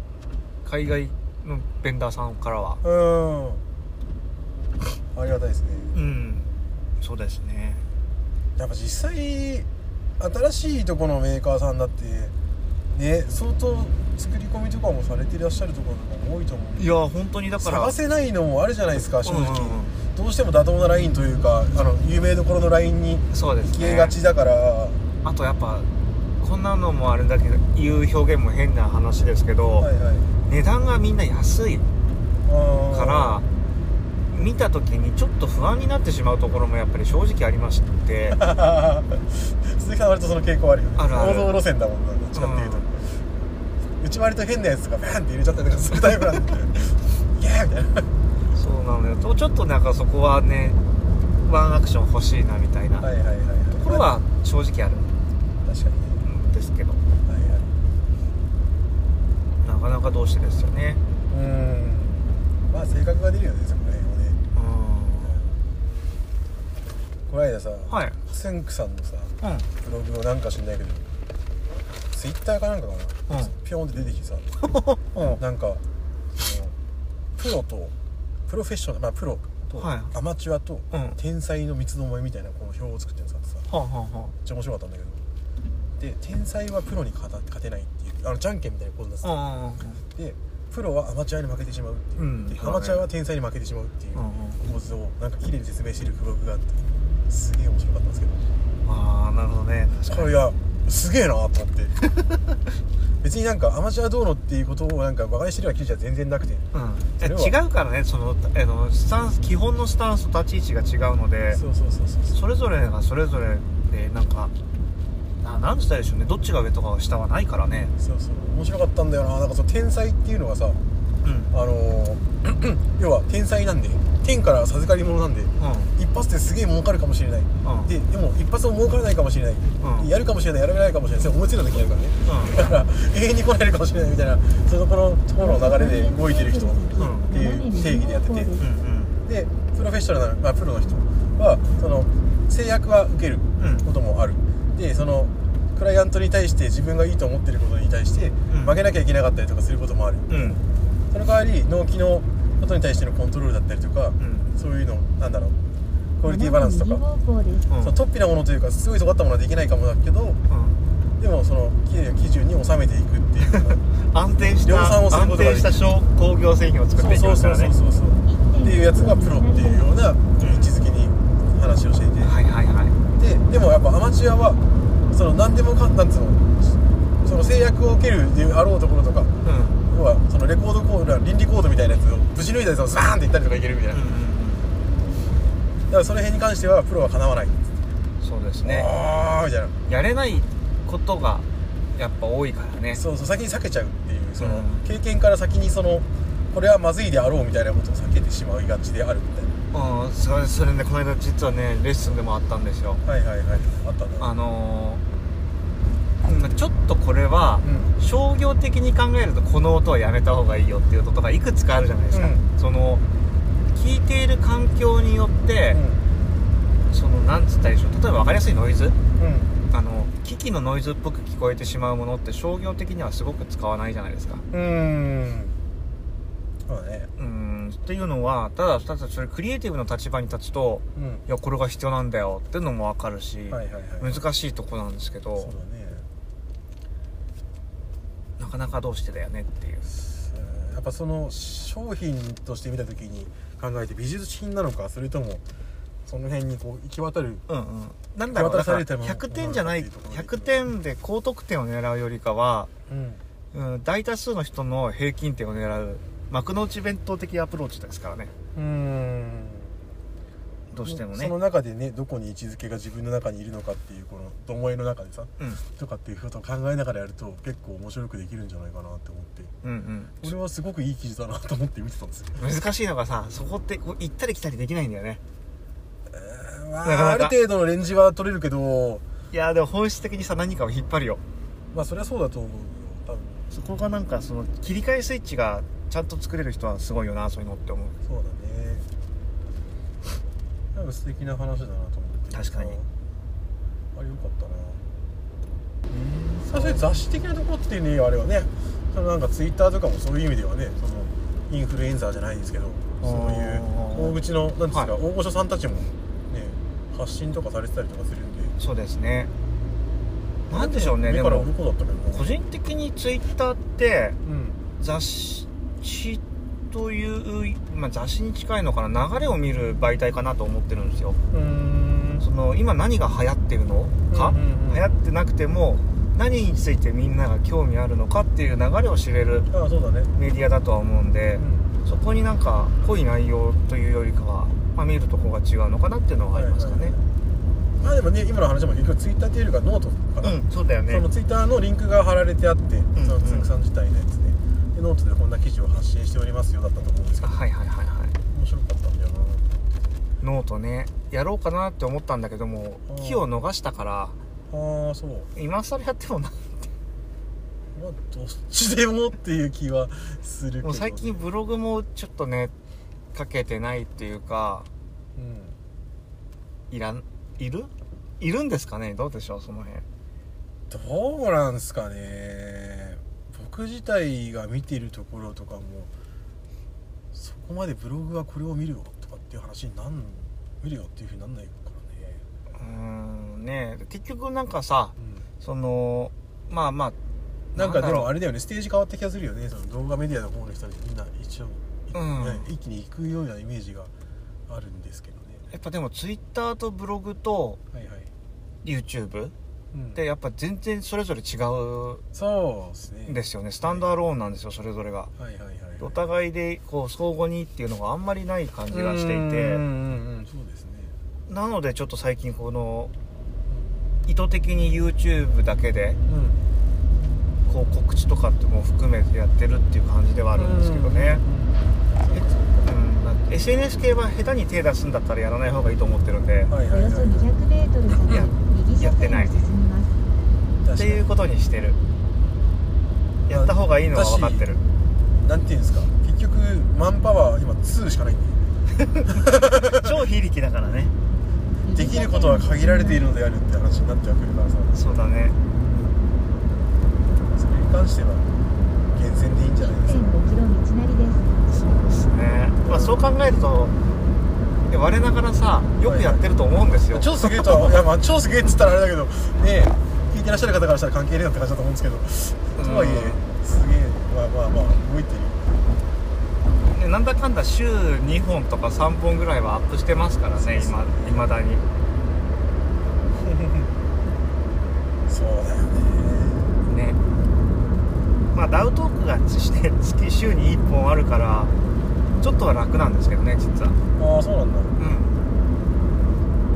海外のベンダーさんからはうんありがたいですねうんそうですねやっぱ実際新しいとこのメーカーさんだってね相当作り込みとかもされていらっしゃるところとかも多いと思うんでいや本当にだから探せないのもあるじゃないですか正直、うんうんうんどうしても妥当なラインというかあの有名どころのラインにそうです消えねがちだから、あとやっぱこんなのもあれだけど言う表現も変な話ですけど、はいはい値段がみんな安いあーから見た時にちょっと不安になってしまうところもやっぱり正直ありまして鈴木さん割とその傾向あるよねあるある王道路線だもんな どっちかっていうと、うち割と変なやつとかバーンって入れちゃったりとかするタイプなんでイエーイみたいなそうなのよとちょっとなんかそこはねワンアクション欲しいなみたいなはいはいはいはいところは正直ある確かにねうんですけどはいはいなかなかどうしてですよねうんまあ性格が出るよねそこら辺はねうんこの間さ、はいハセンクさんのさうんブログをなんか知んないけどツイッターかなんかかな、うんピョーンって出てきてさうんなんかそのプロとプロフェッショナルまあプロとはいアマチュアとうん天才の三つどもえみたいなこの表を作ってるのささめっはあ、はあはちゃ面白かったんだけどで天才はプロに勝た勝てないっていうあのじゃんけんみたいなことださあ、でプロはアマチュアに負けてしまうっていう、うんでそうだアねマチュアは天才に負けてしまうっていううん構図をなんか綺麗に説明してるブログがあってすげえ面白かったんですけどうん、ああなるほどね確かこにれいやすげえなと思って 別になんかアマチュアどうのっていうことをなんか馬鹿にしてるような記事は全然なくてうんそれはえ、違うからねそのあのスタンス基本のスタンスと立ち位置が違うのでそうそうそうそうそれぞれがそれぞれでなんかななんつったらいいでしょうねどっちが上とか下はないからねそうそう面白かったんだよななんかその天才っていうのはさうんあのー 要は天才なんで天から授かり物なんでう一発ですげえ儲かるかもしれない、んででも一発も儲からないかもしれない、うんやるかもしれないやらないかもしれないそれ思いついた時にやるからねだから永遠に来られるかもしれないみたいなそのこのところの流れで動いてる人っていう定義でやっててうんうんでプロフェッショナルな、まあ、プロの人はその制約は受けることもある、でそのクライアントに対して自分がいいと思ってることに対してん負けなきゃいけなかったりとかすることもある、うんうんその代わり納期のことに対してのコントロールだったりとか、んそういうのなんだろうクオリティバランスとか、うんその突飛なものというかすごい尖ったものはできないかもだけどうんでもそのき基準に収めていくっていうか安定し量た産をするこ安とがで定きしたる商工業製品を作っていきそうますそかうらねそうそうそうっていうやつがプロっていうような位置づけに話をしていて、はいはいはいででもやっぱアマチュアはその何でもかんなんつうのその制約を受けるであろうところとかうんうん要はそのレコードコード倫理コードみたいなやつをぶち抜いたやつをスバーンっていったりとかいけるみたいな、うんだからその辺に関してはプロはかなわない、うんそうですねああみたいなやれないことがやっぱ多いからねそうそう先に避けちゃうっていうその、うん経験から先にそのこれはまずいであろうみたいなことを避けてしまいがちであるみたいうんそれそれねこの間実はねレッスンでもあったんですよなはいはいはいあったんだあのーうんちょっとこれはう商業的に考えるとこの音はやめた方がいいよっていう音とかいくつかあるじゃないですか、うその聞いている環境によって、そのなんつったらいいでしょう例えば分かりやすいノイズうんうんあの機器のノイズっぽく聞こえてしまうものって商業的にはすごく使わないじゃないですかうーんそうだねうんっていうのはただただそれクリエイティブの立場に立つとうんいやこれが必要なんだよっていうのも分かるし、はいはいはい難しいとこなんですけそうどだねなかなかどうしてだよねっていううんやっぱその商品として見た時に考えて美術品なのかそれともその辺にこう行き渡るうんうんなんだろう手だか渡さられても100点じゃないどうなのかっていうと100ころ点で高得点を狙うよりかは、うんうん、大多数の人の平均点を狙う幕の内弁当的アプローチですからねんどうしてもねその中でねどこに位置づけが自分の中にいるのかっていうこのどもえの中でさうんとかっていうことを考えながらやると結構面白くできるんじゃないかなって思ってうん俺はすごくいい記事だなと思って見てたんですようん難しいのがさそこってこう行ったり来たりできないんだよねまあなかなかある程度のレンジは取れるけどいやーでも本質的にさ何かを引っ張るよまあそれはそうだと思うよ多分そこがなんかその切り替えスイッチがちゃんと作れる人はすごいよなそういうのって思うそうだねなんか素敵な話だなと思って確かにあれよかったなさあそういう雑誌的なところってねあれはねそのなんかツイッターとかもそういう意味ではねそのインフルエンサーじゃないですけどそういう大口のなんですか、は大御所さんたちもね発信とかされてたりとかするんでそうですねなんでしょうね目でからも鱗だったけどな個人的にツイッターってうん雑誌という、まあ、雑誌に近いのかな流れを見る媒体かなと思ってるんですようーんその今何が流行ってるのか、うんうんうん流行ってなくても何についてみんなが興味あるのかっていう流れを知れるああそうだねメディアだとは思うんで、そこになんか濃い内容というよりかは、まあ、見るとこが違うのかなっていうのはありますかね、はいはいまあでもね今の話も結局ツイッターっていうよりかノートかな、うんそうだよそのねツイッターのリンクが貼られてあって、んそのつんくさん自体のやつででノートでこんな記事を発信しておりますよだったと思うんですけどはいはいはいはい面白かったんだよなノートねやろうかなって思ったんだけどもうん木を逃したからああそう今更やってもなまあどっちでもっていう気はするけど、もう最近ブログもちょっとねかけてないっていうかうんいらんいるいるんですかねどうでしょうその辺どうなんすかね僕自体が見てるところとかもそこまでブログはこれを見るよとかっていう話になん見るよっていうふうになんないからね、うーんねえ結局なんかさそのまあまあなんかでだろうもあれだよねステージ変わった気がするよねその動画メディアの方の人たちみんな一応、うんね一気に行くようなイメージがあるんですけどねやっぱでもツイッターとブログとはいはい、 YouTube っうんてやっぱ全然それぞれ違そうですねうんですよねスタンドアローンなんですよそれぞれがはいはいはいはいお互いでこう相互にっていうのがあんまりない感じがしていてうんうんうんうんそうですねなのでちょっと最近この意図的に YouTube だけでうんこう告知とかっても含めてやってるっていう感じではあるんですけどね、うんそうかそうかうんだって SNS 系は下手に手出すんだったらやらない方がいいと思ってるんで、はいおはいはよいそ200メートルいや先、右車線を進みます。確ってかにいうことにしてるやった方がいいのは分かってるなんていうんですか結局マンパワー今2しかないんで 超非力だからねできることは限られているのであるって話になっちゃうからさそうだねそれに関しては厳選でいいんじゃないですか1.5キロ道なりです。そうですね、まあ、そう考えるといや我ながらさよくやってると思うんですよ、超すげえと はいやまあ超すげえっつったらあれだけどねえ聞いてらっしゃる方からしたら関係ねえなって感じだと思うんですけどとはいえすげえまあまあまあ動いてるでなんだかんだ週2本とか3本ぐらいはアップしてますからね今いまだにそうだよねねまあダウトークがして月週に1本あるからちょっとは楽なんですけどね実はああそうなんだうん